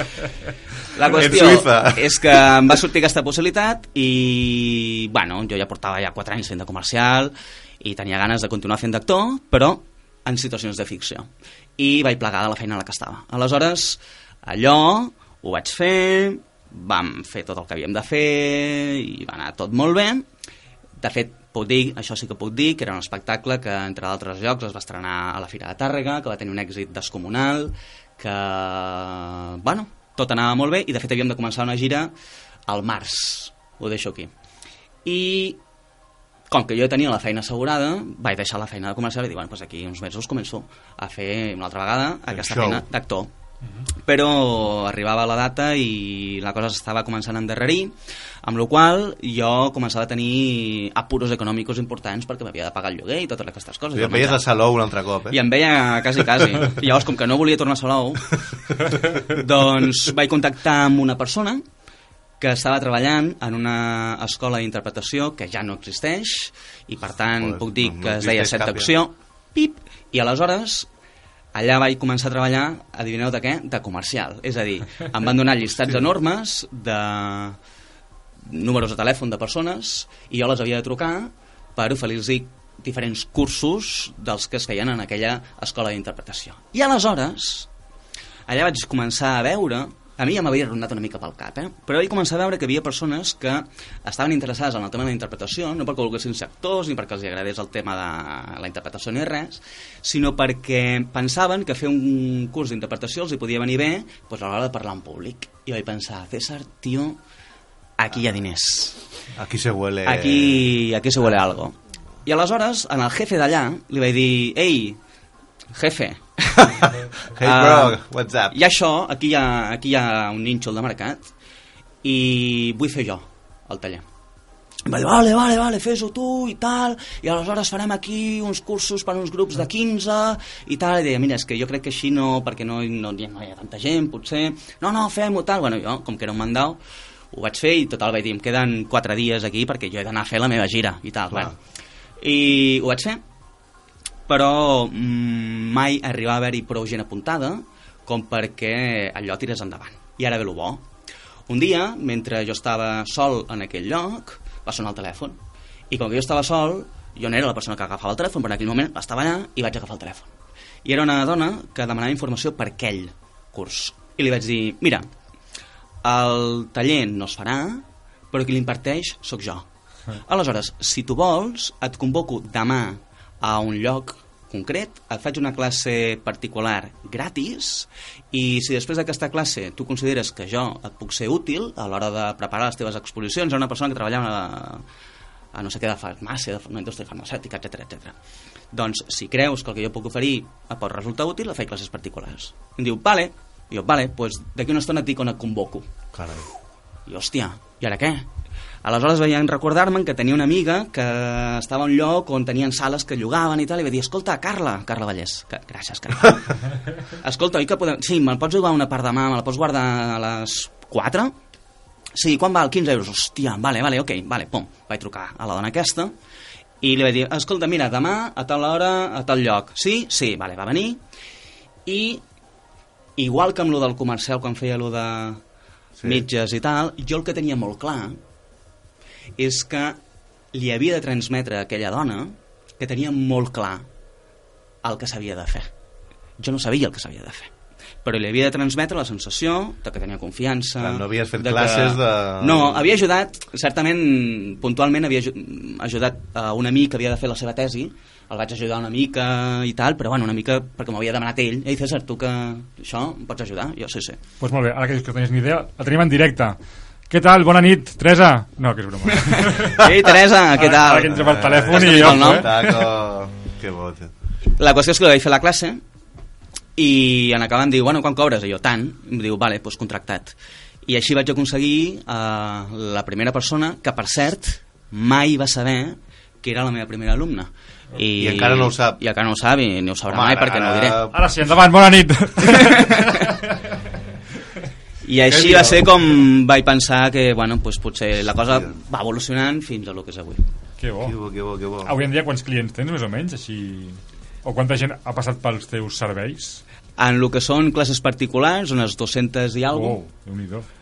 La En qüestió Suïssa. és que em va sortir aquesta possibilitat i, bueno, jo ja portava ja 4 anys fent de comercial i tenia ganes de continuar fent d'actor, però en situacions de ficció. I vaig plegar de la feina a la que estava. Aleshores, allò ho vaig fer, vam fer tot el que havíem de fer i va anar tot molt bé. De fet, puc dir, això sí que puc dir, que era un espectacle que, entre d'altres llocs, es va estrenar a la Fira de Tàrrega, que va tenir un èxit descomunal, que, bueno, tot anava molt bé, i de fet havíem de començar una gira al març, ho deixo aquí. I com que jo tenia la feina assegurada, vaig deixar la feina de comercial i dic, bueno, doncs aquí uns mesos començo a fer una altra vegada aquesta show. feina d'actor. Però arribava la data i la cosa s'estava començant a endarrerir, amb la qual cosa jo començava a tenir apuros econòmics importants perquè m'havia de pagar el lloguer i totes aquestes coses. I et veies a Salou un altre cop, eh? I em veia quasi, quasi. I llavors, com que no volia tornar a Salou, doncs vaig contactar amb una persona que estava treballant en una escola d'interpretació que ja no existeix i, per tant, Joder, puc dir no que es deia existeix set cap, ja. d'acció. Pip! I aleshores allà vaig començar a treballar, adivineu de què? De comercial. És a dir, em van donar llistats enormes de números de telèfon de persones i jo les havia de trucar per oferir-los diferents cursos dels que es feien en aquella escola d'interpretació. I aleshores, allà vaig començar a veure a mi ja m'havia rondat una mica pel cap, eh? però vaig començar a veure que hi havia persones que estaven interessades en el tema de la interpretació, no perquè volguessin ser actors ni perquè els agradés el tema de la interpretació ni res, sinó perquè pensaven que fer un curs d'interpretació els hi podia venir bé doncs, a l'hora de parlar en públic. I vaig pensar, César, tio, aquí hi ha diners. Aquí se huele... Aquí, aquí se huele algo. I aleshores, en el jefe d'allà, li vaig dir, ei, jefe, Hey bro, Ah. what's up? I això, aquí hi ha, aquí hi ha un nínxol de mercat i vull fer jo el taller. Em va dir, vale, vale, vale, fes-ho tu i tal, i aleshores farem aquí uns cursos per uns grups de 15 i tal, i deia, mira, és que jo crec que així no, perquè no, no, hi ha- no hi ha tanta gent, potser, no, no, fem-ho tal, bueno, jo, com que era un mandau, ho vaig fer i total vaig dir, em queden 4 dies aquí perquè jo he d'anar a fer la meva gira i tal, Clar. bueno. I ho vaig fer, però mm, mai arribava a haver-hi prou gent apuntada com perquè allò tirés endavant. I ara ve el bo. Un dia, mentre jo estava sol en aquell lloc, va sonar el telèfon. I com que jo estava sol, jo no era la persona que agafava el telèfon, però en aquell moment estava allà i vaig agafar el telèfon. I era una dona que demanava informació per aquell curs. I li vaig dir, mira, el taller no es farà, però qui l'imparteix sóc jo. Aleshores, si tu vols, et convoco demà a un lloc concret, et faig una classe particular gratis i si després d'aquesta classe tu consideres que jo et puc ser útil a l'hora de preparar les teves exposicions a una persona que treballa a, a no sé què de farmàcia, de una indústria farmacèutica, etc etc. Doncs si creus que el que jo puc oferir et pot resultar útil, a fer classes particulars. Em diu, vale, i jo, vale, doncs d'aquí una estona et dic on et convoco. Carai. I hòstia, i ara què? Aleshores veien recordar-me que tenia una amiga que estava a un lloc on tenien sales que llogaven i tal, i va dir, escolta, Carla, Carla Vallès, que, gràcies, Carla. escolta, oi que podem... Sí, me'l pots jugar una part demà, me la pots guardar a les 4? Sí, quan val? 15 euros. Hòstia, vale, vale, ok, vale, pum. Vaig trucar a la dona aquesta i li vaig dir, escolta, mira, demà a tal hora, a tal lloc. Sí? Sí, vale, va venir. I igual que amb lo del comercial quan feia lo de Sí. sí. metges i tal, jo el que tenia molt clar és que li havia de transmetre a aquella dona que tenia molt clar el que s'havia de fer. Jo no sabia el que s'havia de fer però li havia de transmetre la sensació de que tenia confiança... Clar, no havies fet Ah, de classes de- No, havia ajudat, certament, puntualment havia aju- ajudat a un amic que havia de fer la seva tesi, el vaig ajudar una mica i tal, però bueno, una mica perquè m'ho havia demanat ell. Ei, César, tu que això em pots ajudar? Jo sí, sí. Pues molt bé, ara que dius que no tenies ni idea, la tenim en directe. Què tal? Bona nit, Teresa. No, que és broma. Ei, Teresa, què Ara, tal? ara que entra per telèfon i Has canviat jo... el nom? Eh? Taco... Que bo, tio. La qüestió és que li vaig fer la classe i en acabar em diu, bueno, quan cobres? I jo, tant. I em diu, vale, doncs contractat. I així vaig aconseguir eh, la primera persona que, per cert, mai va saber que era la meva primera alumna. I, I encara no ho sap. I encara no ho sap i ni ho sabrà Home, mai ara- perquè no ho diré. ara- Ara sí, endavant, bona nit. I així va ser com vaig pensar que, bueno, doncs potser la cosa Hòstia. va evolucionant fins a lo que és avui. que bo. Que bo, que bo, que bo. Avui en dia quants clients tens, més o menys, així... O quanta gent ha passat pels teus serveis? En el que són classes particulars, unes 200 i alguna Wow, déu nhi